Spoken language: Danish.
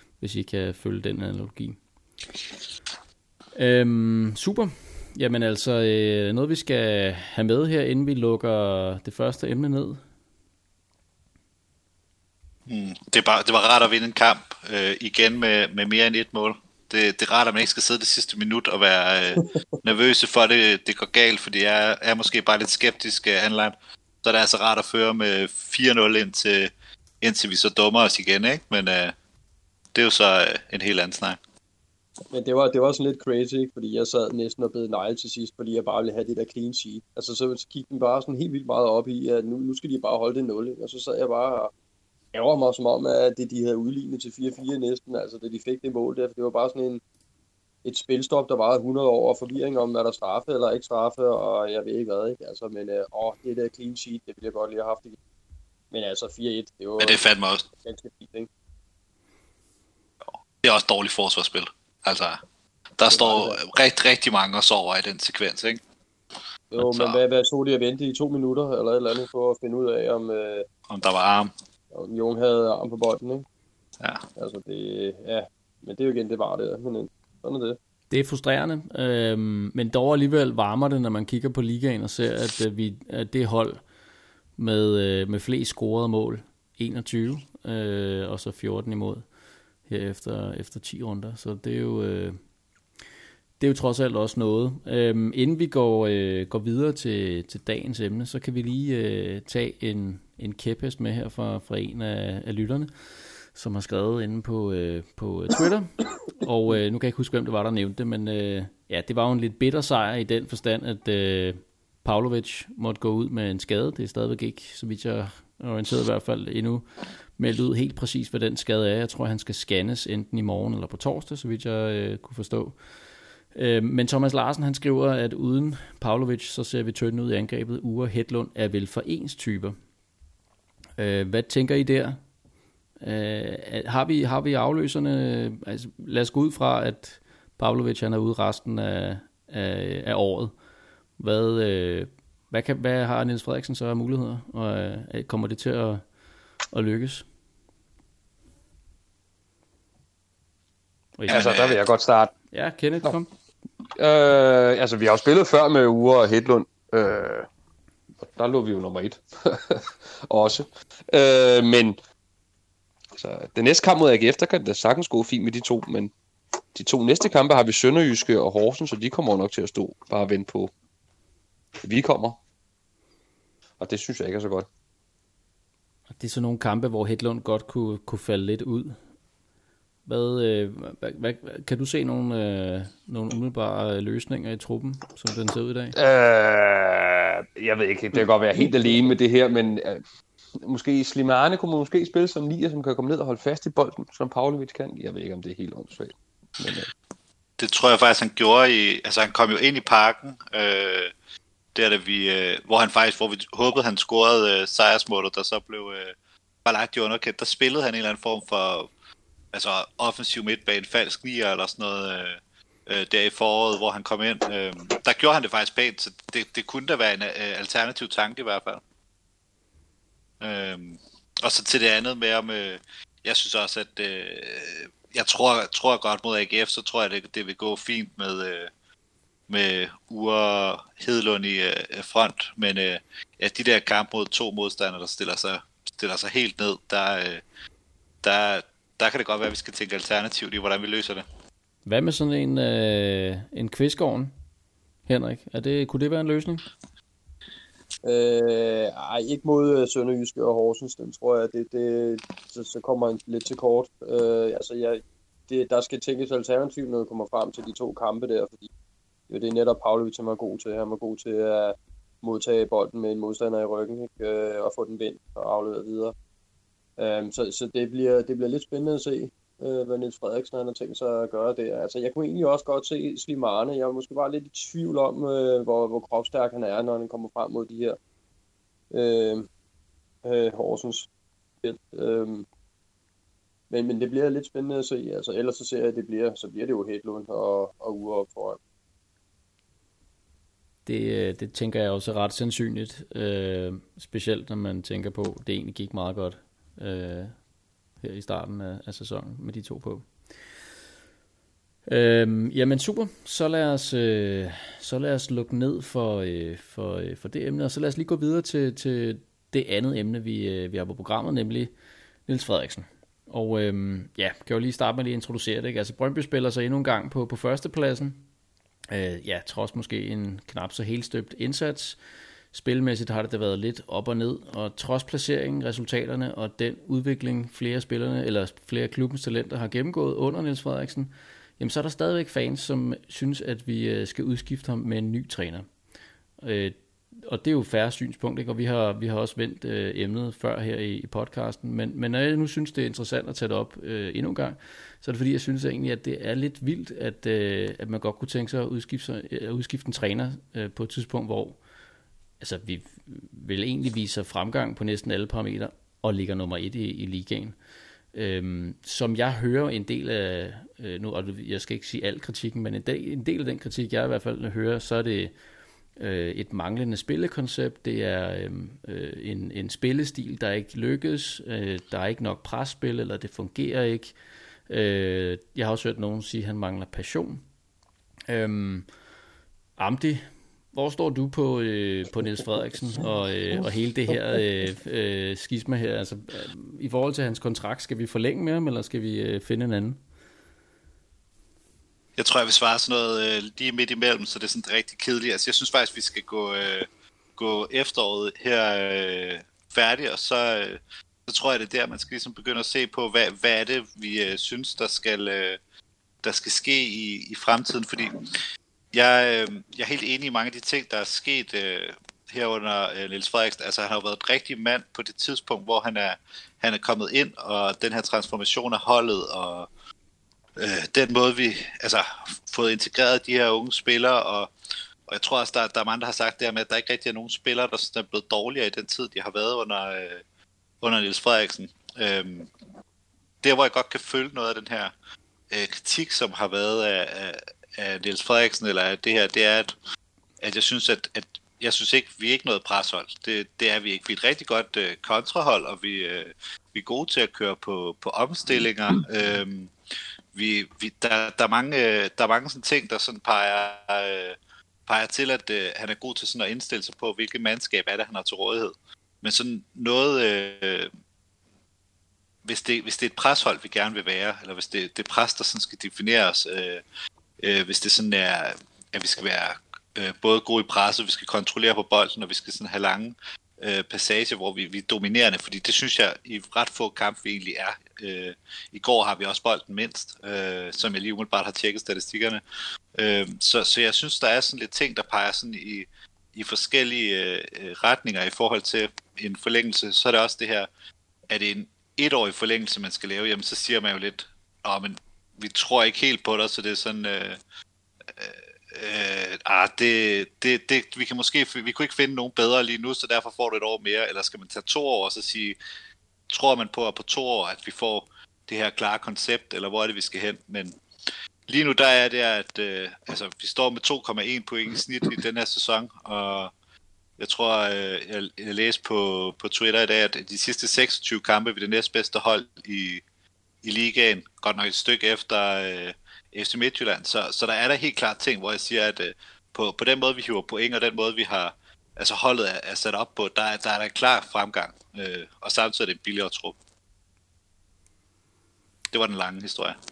hvis I kan følge den analogi. Øhm, super. Jamen altså, øh, noget vi skal have med her, inden vi lukker det første emne ned. Mm, det, bare, det var rart at vinde en kamp øh, igen med, med mere end et mål. Det, det er rart, at man ikke skal sidde det sidste minut og være øh, nervøse for, at det, det går galt, fordi jeg er måske bare lidt skeptisk uh, anland. Så er det altså rart at føre med 4-0 indtil, indtil vi så dummer os igen, ikke? Men øh, det er jo så øh, en helt anden snak. Men det var, det var sådan lidt crazy, ikke? fordi jeg sad næsten og blev negle til sidst, fordi jeg bare ville have det der clean sheet. Altså så, så gik den bare sådan helt vildt meget op i, at nu, nu skal de bare holde det 0, ikke? og så sad jeg bare og ærger mig som om, at det, de havde udlignet til 4-4 næsten, altså da de fik det mål der, for det var bare sådan en, et spilstop, der var 100 år, og forvirring om, er der straffe eller ikke straffe, og jeg ved ikke hvad, ikke? Altså, men øh, åh, det der clean sheet, det ville jeg godt lige have haft igen. Men altså 4-1, det var... Men det er fandme også... Ganske fint, ikke? Det er også dårligt forsvarsspil. Altså, der det står rigtig, rigtig mange og sover i den sekvens, ikke? Jo, altså, men hvad, hvad så de at vente i to minutter, eller et eller andet, for at finde ud af, om, øh, om der var arm. Om Jon havde arm på bolden, ikke? Ja. Altså, det, ja, men det er jo igen, det var det, men øh, sådan er det. Det er frustrerende, øhm, men dog alligevel varmer det, når man kigger på ligaen og ser, at, øh, vi, at det hold med, øh, med flest scorede mål, 21, øh, og så 14 imod her efter, efter 10 runder. Så det er jo, øh, det er jo trods alt også noget. Øhm, inden vi går, øh, går videre til, til dagens emne, så kan vi lige øh, tage en, en kæphest med her fra, fra en af, af lytterne, som har skrevet inde på, øh, på øh, Twitter. Og øh, nu kan jeg ikke huske, hvem det var, der nævnte det, men øh, ja, det var jo en lidt bitter sejr i den forstand, at øh, Pavlovic måtte gå ud med en skade. Det er stadigvæk ikke, så vidt jeg er orienteret i hvert fald endnu, meldt ud helt præcis, hvad den skade er. Jeg tror, han skal scannes enten i morgen eller på torsdag, så vidt jeg øh, kunne forstå. Øh, men Thomas Larsen han skriver, at uden Pavlovic, så ser vi tynde ud i angrebet. Ure Hedlund er vel for ens typer. Øh, hvad tænker I der? Øh, har, vi, har vi afløserne? Altså, lad os gå ud fra, at Pavlovic han er ude resten af, af, af året. Hvad, øh, hvad, kan, hvad har Niels Frederiksen så af muligheder? Og øh, kommer det til at, at lykkes? Altså, der vil jeg godt starte. Ja, Kenneth, kom. Øh, altså, vi har jo spillet før med Ure og Hedlund. Øh, der lå vi jo nummer et. Også. Øh, men altså, den næste kamp mod AGF, der kan det sagtens gå fint med de to, men de to næste kampe har vi Sønderjyske og Horsen, så de kommer nok til at stå bare og vente på, at vi kommer. Og det synes jeg ikke er så godt. det er sådan nogle kampe, hvor Hedlund godt kunne, kunne falde lidt ud. Hvad, øh, hvad, hvad, kan du se nogle, øh, nogle umiddelbare løsninger i truppen, som den ser ud i dag? Øh, jeg ved ikke, det kan godt være helt alene med det her, men øh, måske Slimane kunne måske spille som nier, som kan komme ned og holde fast i bolden, som Pavlovic kan. Jeg ved ikke, om det er helt åndssvagt. Men, øh. Det tror jeg faktisk, han gjorde i... Altså, han kom jo ind i parken, øh, der da vi, øh, hvor han faktisk, hvor vi håbede, han scorede øh, sejrsmålet, der så blev øh, bare lagt i underkendt. Der spillede han en eller anden form for altså offensiv midtbane, falsk nier eller sådan noget øh, øh, der i foråret, hvor han kom ind. Øh, der gjorde han det faktisk pænt, så det, det kunne da være en øh, alternativ tanke i hvert fald. Øh, og så til det andet med om, øh, jeg synes også, at øh, jeg tror, tror godt mod AGF, så tror jeg, det, det vil gå fint med, øh, med Ure Hedlund i øh, front, men øh, ja, de der kamp mod to modstandere, der stiller sig, stiller sig helt ned, der, øh, der, der kan det godt være, at vi skal tænke alternativt i, hvordan vi løser det. Hvad med sådan en, øh, en quizgården, Henrik? Er det, kunne det være en løsning? Øh, ej, ikke mod øh, Sønderjyske og Horsens, den tror jeg, det, det, så, så kommer han lidt til kort. Øh, altså, jeg, det, der skal tænkes alternativt, når vi kommer frem til de to kampe der, fordi jo, det er netop Pavlovic, som er god til. Han var god til at modtage bolden med en modstander i ryggen, ikke? Øh, og få den vendt og afleveret videre. Øh, så så det, bliver, det bliver lidt spændende at se, øh, hvad Niels Frederiksen han har tænkt sig at gøre der. Altså, jeg kunne egentlig også godt se Slimane. Jeg var måske bare lidt i tvivl om, øh, hvor, hvor kropstærk han er, når han kommer frem mod de her øh, øh, Horsens. Øh, men, men det bliver lidt spændende at se. Altså, ellers så ser jeg, at det bliver, så bliver det jo Hedlund og, og Ure op foran. Det, øh, det tænker jeg også er ret sandsynligt, øh, specielt når man tænker på, at det egentlig gik meget godt øh, her i starten af, af sæsonen med de to på. Øhm, jamen super, så lad os, øh, så lad os lukke ned for, øh, for, øh, for det emne, og så lad os lige gå videre til, til det andet emne, vi, øh, vi har på programmet, nemlig Nils Frederiksen. Og øhm, ja, kan jo lige starte med at lige introducere det. Ikke? Altså Brøndby spiller sig endnu en gang på, på førstepladsen. Øh, ja, trods måske en knap så helt støbt indsats. Spilmæssigt har det da været lidt op og ned, og trods placeringen, resultaterne og den udvikling, flere spillerne eller flere klubbens talenter har gennemgået under Niels Frederiksen, jamen så er der stadigvæk fans, som synes, at vi øh, skal udskifte ham med en ny træner. Øh, og det er jo færre synspunkt, ikke? og vi har, vi har også vendt øh, emnet før her i, i podcasten, men, men når jeg nu synes, det er interessant at tage det op øh, endnu en gang, så er det fordi, jeg synes egentlig, at det er lidt vildt, at, øh, at man godt kunne tænke sig at udskifte, at øh, udskifte en træner øh, på et tidspunkt, hvor altså, vi vil egentlig vise fremgang på næsten alle parametre, og ligger nummer et i, i ligaen. Øhm, som jeg hører en del af, øh, nu, og jeg skal ikke sige al kritikken, men en del, en del af den kritik, jeg i hvert fald hører, så er det øh, et manglende spillekoncept, det er øhm, øh, en, en spillestil, der ikke lykkes, øh, der er ikke nok presspil, eller det fungerer ikke. Øh, jeg har også hørt nogen sige, at han mangler passion. Øhm, Amdi, hvor står du på, øh, på Niels Frederiksen og, øh, og hele det her øh, øh, skisma her? Altså, øh, I forhold til hans kontrakt, skal vi forlænge med ham, eller skal vi øh, finde en anden? Jeg tror, jeg vil svare sådan noget øh, lige midt imellem, så det er sådan rigtig kedeligt. Altså, jeg synes faktisk, vi skal gå, øh, gå efteråret her øh, færdig, og så, øh, så tror jeg, det er der, man skal ligesom begynde at se på, hvad, hvad er det, vi øh, synes, der skal, øh, der skal ske i, i fremtiden. Fordi jeg, øh, jeg er helt enig i mange af de ting, der er sket øh, herunder øh, Niels Frederiksen. Altså, han har været et rigtig mand på det tidspunkt, hvor han er, han er kommet ind, og den her transformation af holdet, og øh, den måde, vi altså fået integreret de her unge spillere, og, og jeg tror også, der, der er mange, der har sagt det her med, at der ikke rigtig er nogen spillere, der er blevet dårligere i den tid, de har været under, øh, under Niels Frederiksen. Øh, der, hvor jeg godt kan følge noget af den her øh, kritik, som har været af, af, af Niels Frederiksen, eller af det her, det er, at, at jeg synes, at, at jeg synes ikke, vi er ikke noget preshold. Det, det er vi ikke. Vi er et rigtig godt øh, kontrahold, og vi, øh, vi er gode til at køre på, på omstillinger. Mm. Øhm, vi, vi, der, der, er mange, øh, der er mange sådan ting, der sådan peger, øh, peger til, at øh, han er god til sådan at indstille sig på, hvilket mandskab er det, han har til rådighed. Men sådan noget, øh, hvis, det, hvis det er et preshold, vi gerne vil være, eller hvis det, det er pres, der sådan skal defineres, øh, øh, hvis det sådan er, at vi skal være øh, både gode i presse, vi skal kontrollere på bolden, og vi skal sådan have lange øh, passager, hvor vi, vi er dominerende, fordi det synes jeg i ret få kampe vi egentlig er. Øh, I går har vi også bolden mindst, øh, som jeg lige umiddelbart har tjekket statistikkerne. Øh, så, så jeg synes, der er sådan lidt ting, der peger sådan i, i forskellige øh, retninger i forhold til en forlængelse. Så er det også det her, at det en etårig forlængelse, man skal lave, jamen så siger man jo lidt, oh, men vi tror ikke helt på dig, så det er sådan, øh, øh, øh ah, det, det, det, vi kan måske, vi kunne ikke finde nogen bedre lige nu, så derfor får du et år mere, eller skal man tage to år og så sige, tror man på, at på to år, at vi får det her klare koncept, eller hvor er det, vi skal hen, men lige nu der er det, at øh, altså, vi står med 2,1 point i snit i den her sæson, og jeg tror, øh, jeg, jeg læste på, på Twitter i dag, at de sidste 26 kampe vi det næstbedste hold i, i ligaen, godt nok et stykke efter øh, FC Midtjylland, så, så der er der helt klart ting, hvor jeg siger, at øh, på, på den måde, vi hiver point, og den måde, vi har altså holdet er, er sat op på, der, der er der klar fremgang, øh, og samtidig er det en billigere trup. Det var den lange historie.